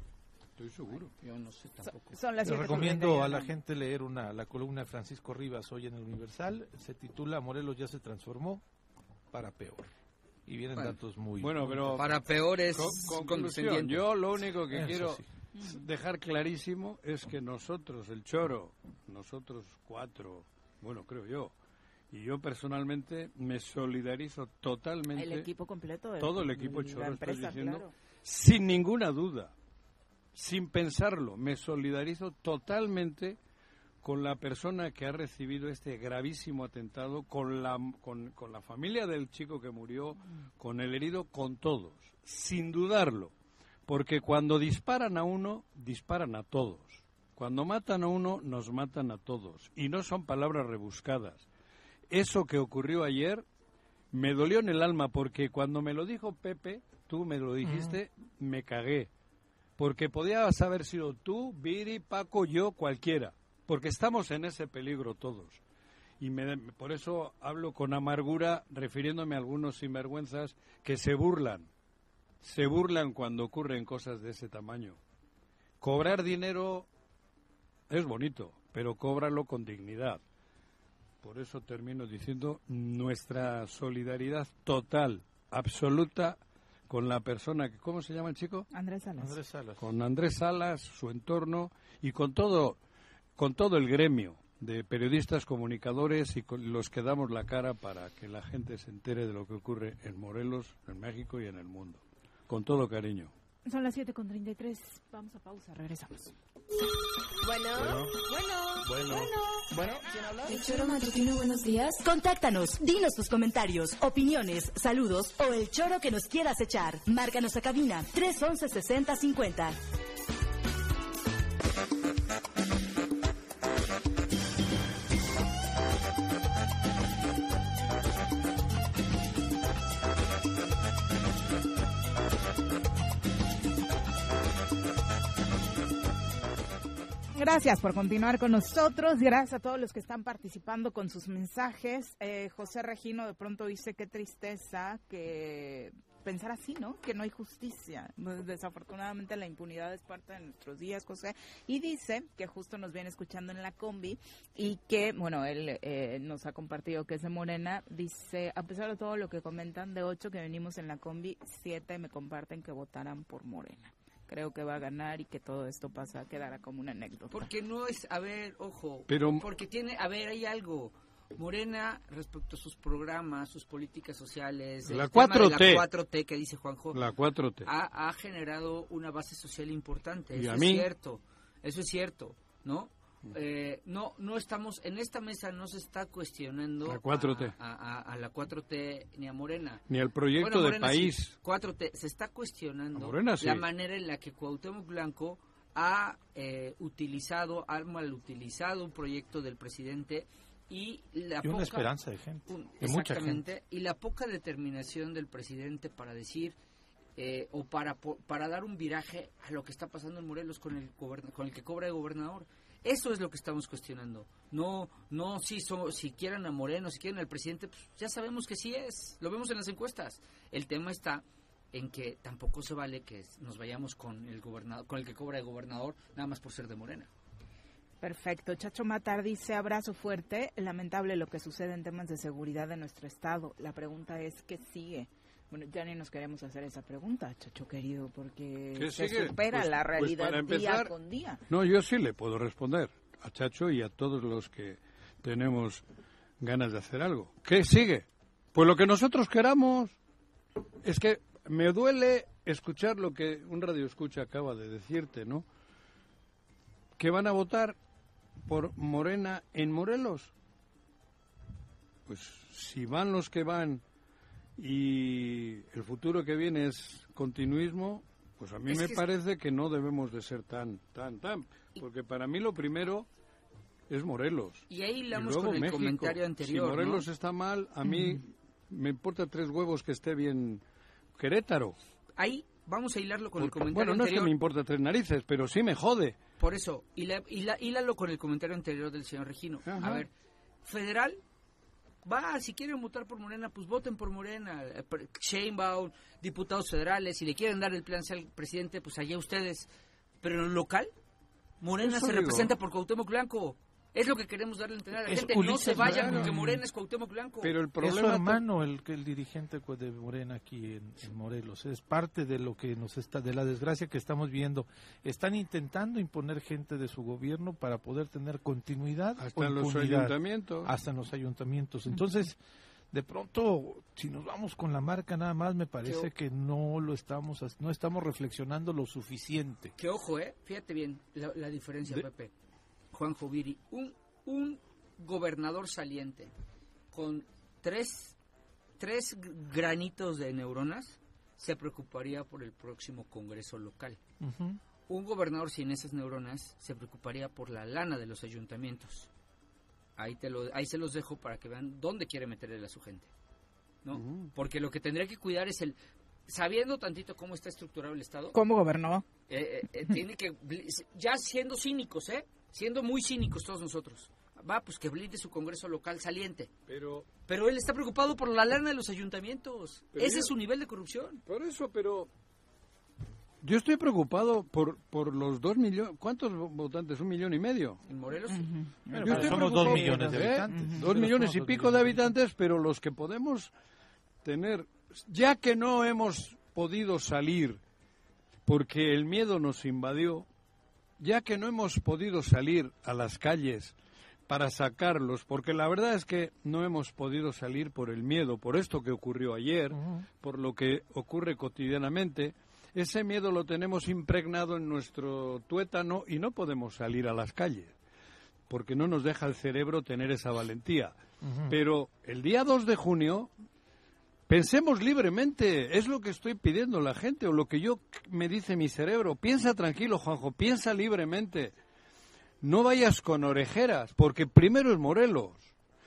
Estoy seguro. Yo no sé tampoco. Son las Les siete recomiendo a la 49. gente leer una, la columna de Francisco Rivas hoy en el Universal. Se titula Morelos ya se transformó para peor. Y vienen Bueno. datos muy. Bueno, pero. Para peores Co- conclusión, condescendientes. yo lo único que Eso quiero sí. dejar clarísimo es que nosotros, el Choro, nosotros cuatro, bueno, creo yo, y yo personalmente me solidarizo totalmente, El equipo completo. de- todo el equipo de la Choro, estoy empresa, diciendo, claro. sin ninguna duda, sin pensarlo, me solidarizo totalmente con la persona que ha recibido este gravísimo atentado, con la, con, con la familia del chico que murió, con el herido, con todos, sin dudarlo. Porque cuando disparan a uno, disparan a todos. Cuando matan a uno, nos matan a todos. Y no son palabras rebuscadas. Eso que ocurrió ayer me dolió en el alma porque cuando me lo dijo Pepe, tú me lo dijiste, me cagué. Porque podías haber sido tú, Viri, Paco, yo, cualquiera. Porque estamos en ese peligro todos. Y me- por eso hablo con amargura refiriéndome a algunos sinvergüenzas que se burlan. Se burlan cuando ocurren cosas de ese tamaño. Cobrar dinero es bonito, pero cóbralo con dignidad. Por eso termino diciendo nuestra solidaridad total, absoluta, con la persona que, ¿cómo se llama el chico? Andrés Salas. Andrés Salas. Con Andrés Salas, su entorno y con todo, con todo el gremio de periodistas, comunicadores y con los que damos la cara para que la gente se entere de lo que ocurre en Morelos, en México y en el mundo. Con todo cariño. Son las 7 con 33. Vamos a pausa, regresamos. El choro matutino, buenos días. Contáctanos, dinos tus comentarios, opiniones, saludos o el choro que nos quieras echar. Márcanos a cabina 311 6050. Gracias por continuar con nosotros. Gracias a todos los que están participando con sus mensajes. Eh, José Regino de pronto dice qué tristeza que pensar así, ¿no? Que no hay justicia. Desafortunadamente la impunidad es parte de nuestros días, José. Y dice que justo nos viene escuchando en la combi y que, bueno, él eh, nos ha compartido que es de Morena. Dice, a pesar de todo lo que comentan, de ocho que venimos en la combi, siete me comparten que votarán por Morena. Creo que va a ganar y que todo esto pasa, quedará como una anécdota. Porque no es, a Pues, ver, ojo, Pero- porque tiene, a ver, hay algo. Morena, respecto a sus programas, sus políticas sociales, La el tema de 4T. la 4T que dice Juanjo, La 4T. Ha, ha generado una base social importante. Y eso a es mí. Mm. cierto, eso es cierto, ¿no? Eh, no, no estamos, en esta mesa no se está cuestionando La 4T. A, a- a- a la 4T ni a Morena. Ni al proyecto Bueno, de Morena sí, país. 4T, se está cuestionando A Morena sí. la manera en la que Cuauhtémoc Blanco ha eh, utilizado, ha mal utilizado un proyecto del presidente y la Y una poca- esperanza de gente, un- de mucha exactamente, y la poca determinación del presidente para decir eh, o para po- para dar un viraje a lo que está pasando en Morelos con el goberna- con el que cobra el gobernador. Eso es lo que estamos cuestionando. No, no si so- si quieran a Moreno, si quieren al presidente, pues ya sabemos que sí es. Lo vemos en las encuestas. El tema está en que tampoco se vale que nos vayamos con el gobernador, con el que cobra el gobernador, nada más por ser de Morena. Perfecto. Chacho Matar dice, abrazo fuerte. Lamentable lo que sucede en temas de seguridad de nuestro Estado. La pregunta es, ¿qué sigue? Bueno, ya ni nos queremos hacer esa pregunta, Chacho querido, porque ¿Qué se sigue? supera Pues- la pues realidad para día empezar- con día. No, yo sí le puedo responder a Chacho y a todos los que tenemos ganas de hacer algo. ¿Qué sigue? Pues lo que nosotros queramos. Es que me duele escuchar lo que un radio escucha acaba de decirte, ¿no? Que van a votar por Morena en Morelos. Pues si van los que van y el futuro que viene es continuismo, pues a mí Es me que es- parece que no debemos de ser tan, tan, tan. Porque para mí lo primero es Morelos. Y ahí hilamos luego con el México. comentario anterior, Si Morelos ¿no? está mal, a mí me importa tres huevos que esté bien Querétaro. Ahí vamos a hilarlo con el Porque- comentario bueno, no es que anterior. me importa tres narices, pero sí me jode. Por eso, hila- hila- hílalo con el comentario anterior del señor Regino. A ver, federal, va, si quieren votar por Morena, pues voten por Morena. Eh, per- Sheinbaum, diputados federales, si le quieren dar el plan al presidente, pues allá ustedes. Pero en lo local, Morena Eso se digo. representa por Cuauhtémoc Blanco. Es lo que queremos darle a entender a la Es gente. no Ulises se vayan Blanco. porque Morena es Cuauhtémoc Blanco. Es su hermano el, que- el dirigente pues, de Morena aquí en, en Morelos. Es parte de lo que nos está, de la desgracia que estamos viendo. Están intentando imponer gente de su gobierno para poder tener continuidad. Hasta en los impunidad. ayuntamientos. Hasta en los ayuntamientos. Entonces, de pronto, si nos vamos con la marca nada más, me parece Yo- que no lo estamos, as- no estamos reflexionando lo suficiente. Que ojo, ¿eh? Fíjate bien la, la diferencia, De- Pepe. Juan Joviri, un, un gobernador saliente con tres, tres gr- granitos de neuronas se preocuparía por el próximo Congreso local. Ujú. Un gobernador sin esas neuronas se preocuparía por la lana de los ayuntamientos. Ahí, te lo, ahí se los dejo para que vean dónde quiere meterle a su gente. ¿no? Porque lo que tendría que cuidar es el... Sabiendo tantito cómo está estructurado el pues, Estado, ¿Cómo gobernó? eh, eh, eh, tiene que, bli- ya siendo cínicos, ¿eh? Siendo muy cínicos todos nosotros. Va, pues que blinde su Congreso local saliente. Pero, Pero él está preocupado por la lana de los ayuntamientos. Pero Ese yo- es su nivel de corrupción. Por eso, pero... Yo estoy preocupado por, por los dos millones... ¿Cuántos votantes? ¿Un millón y medio? En Morelos. Bueno, Yo pero estoy preocupado somos dos por millones de eso, ¿eh? habitantes. Ujú. Dos Pero millones y somos dos pico de habitantes, pero los que podemos tener, ya que no hemos podido salir porque el miedo nos invadió, ya que no hemos podido salir a las calles para sacarlos, porque la verdad es que no hemos podido salir por el miedo, por esto que ocurrió ayer, por lo que ocurre cotidianamente, ese miedo lo tenemos impregnado en nuestro tuétano y no podemos salir a las calles, porque no nos deja el cerebro tener esa valentía. Pero el día 2 de junio, pensemos libremente, es lo que estoy pidiendo a la gente o lo que yo me dice mi cerebro. Piensa tranquilo, Juanjo, piensa libremente. No vayas con orejeras, porque primero es Morelos.